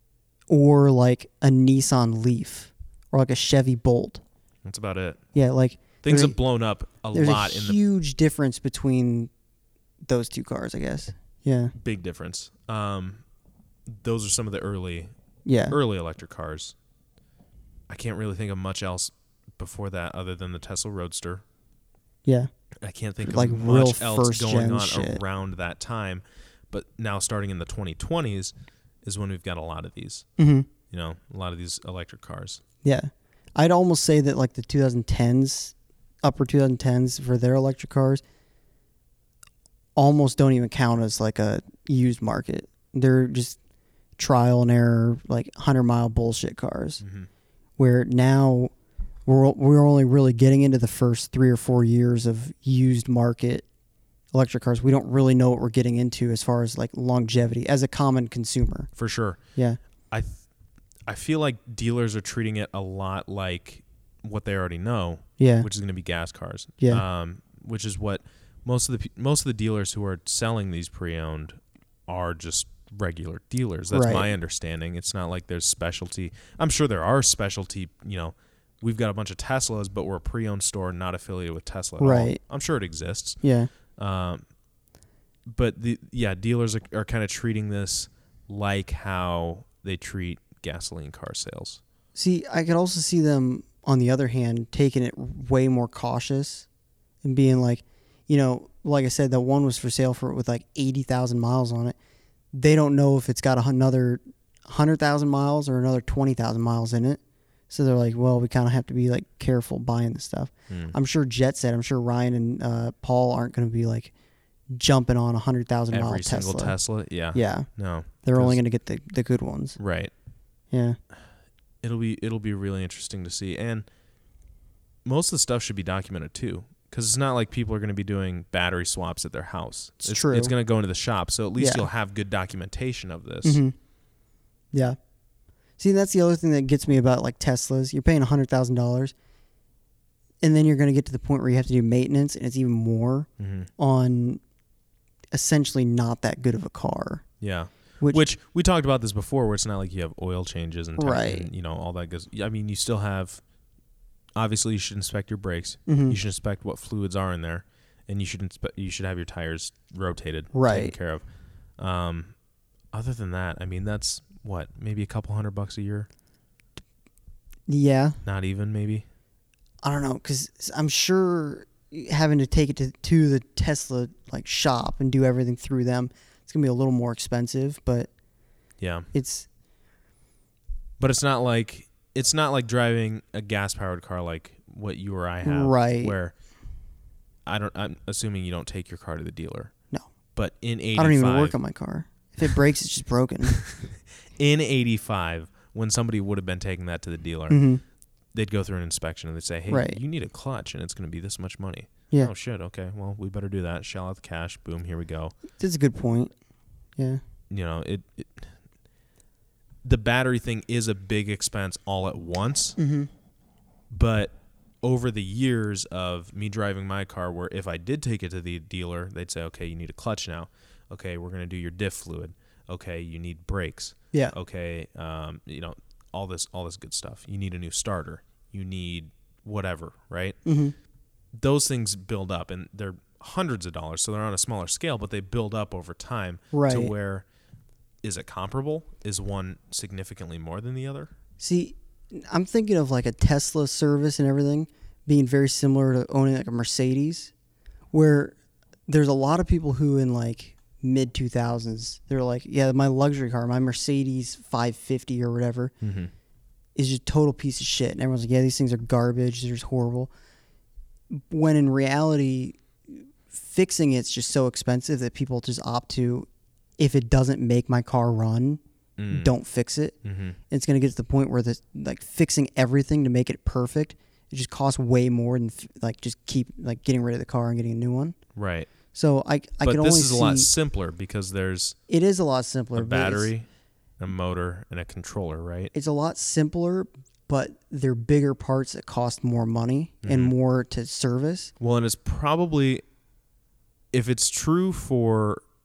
or like a Nissan Leaf or like a Chevy Bolt. That's about it. Yeah, like Things there's a- have blown up a there's lot a in the huge difference between those two cars, I guess. Yeah. big difference. Um, those are some of the early Yeah. early electric cars. I can't really think of much else before that other than the Tesla Roadster. Yeah. I can't think Like of real much else first going gen on shit. around that time. But now, starting in the 2020s, is when we've got a lot of these. Mhm. You know, a lot of these electric cars. Yeah. I'd almost say that like the 2010s upper 2010s for their electric cars almost don't even count as like a used market. They're just trial and error, like 100 mile bullshit cars. Mhm. Where now we're, we're only really getting into the first three or four years of used market electric cars. We don't really know what we're getting into as far as like longevity as a common consumer. for sure. Yeah. I th- I feel like dealers are treating it a lot like what they already know, Yeah. which is going to be gas cars. Yeah. Um, which is what most of the pe- most of the dealers who are selling these pre-owned are just regular dealers. That's Right. my understanding. It's not like there's specialty. I'm sure there are specialty. You know, we've got a bunch of Teslas, but we're a pre-owned store, not affiliated with Tesla. at all. Right. I'm sure it exists. yeah. Um, but the yeah, dealers are, are kind of treating this like how they treat gasoline car sales. See, I could also see them, on the other hand, taking it way more cautious and being like, you know, like I said, that one was for sale for with like 80,000 miles on it. They don't know if it's got a hun- another 100,000 miles or another 20,000 miles in it. So they're like, well, we kind of have to be like careful buying this stuff. Hmm. I'm sure Jet said, I'm sure Ryan and uh, Paul aren't going to be like jumping on a 100,000 mile Every Tesla. single Tesla, yeah, Yeah. no, They're Because- only going to get the, the good ones. right. Yeah. It'll be it'll be really interesting to see, and most of the stuff should be documented too, because it's not like people are going to be doing battery swaps at their house. It's true. It's going to go into the shop, so at least Yeah. you'll have good documentation of this. Mhm. Yeah. See, that's the other thing that gets me about like Teslas. You're paying hundred thousand dollars, and then you're going to get to the point where you have to do maintenance, and it's even more Mhm. on essentially not that good of a car. Yeah. Which, which we talked about this before where it's not like you have oil changes and, time Right. and, you know all that goes i mean you still have obviously you should inspect your brakes Mhm. you should inspect what fluids are in there and you should inspect you should have your tires rotated taken Right. care of um other than that i mean that's what maybe a couple hundred bucks a year yeah, not even maybe I don't know, because I'm sure having to take it to, to the Tesla like shop and do everything through them, it's going to be a little more expensive, but yeah it's but it's not like it's not like driving a gas powered car like what you or i have Right. where i don't i'm assuming you don't take your car to the dealer No. but in 85 I don't even work on my car. If it breaks, it's just broken. in 85 when somebody would have been taking that to the dealer hmm they'd go through an inspection and they'd say hey Right. you need a clutch and it's going to be this much money Yeah. oh shit okay well we better do that shell out the cash boom here we go That's a good point. Yeah. you know it, it the battery thing is a big expense all at once Mm-hmm. but over the years of me driving my car where if i did take it to the dealer they'd say okay you need a clutch now okay we're going to do your diff fluid okay you need brakes Yeah. okay um, you know all this all this good stuff you need a new starter you need whatever right Mm-hmm. those things build up and they're hundreds of dollars so they're on a smaller scale but they build up over time to Right. where is it comparable is one significantly more than the other See, I'm thinking of like a Tesla service and everything being very similar to owning like a Mercedes, where there's a lot of people who in like mid 2000s, they're like, yeah, my luxury car, my Mercedes 550 or whatever, mm-hmm. is just total piece of shit. And everyone's like, yeah, these things are garbage. They're just horrible. When in reality, fixing it's just so expensive that people just opt to, if it doesn't make my car run, Hmm. don't fix it. Mm. mm-hmm. It's going to get to the point where the like fixing everything to make it perfect, it just costs way more than f- like just keep like getting rid of the car and getting a new one. right So I I but can this only is a see lot simpler because there's it is a lot simpler. a but it's- battery a motor and a controller right it's a lot simpler, but they're bigger parts that cost more money and Mm-hmm. more to service. Well, and it's probably if it's true for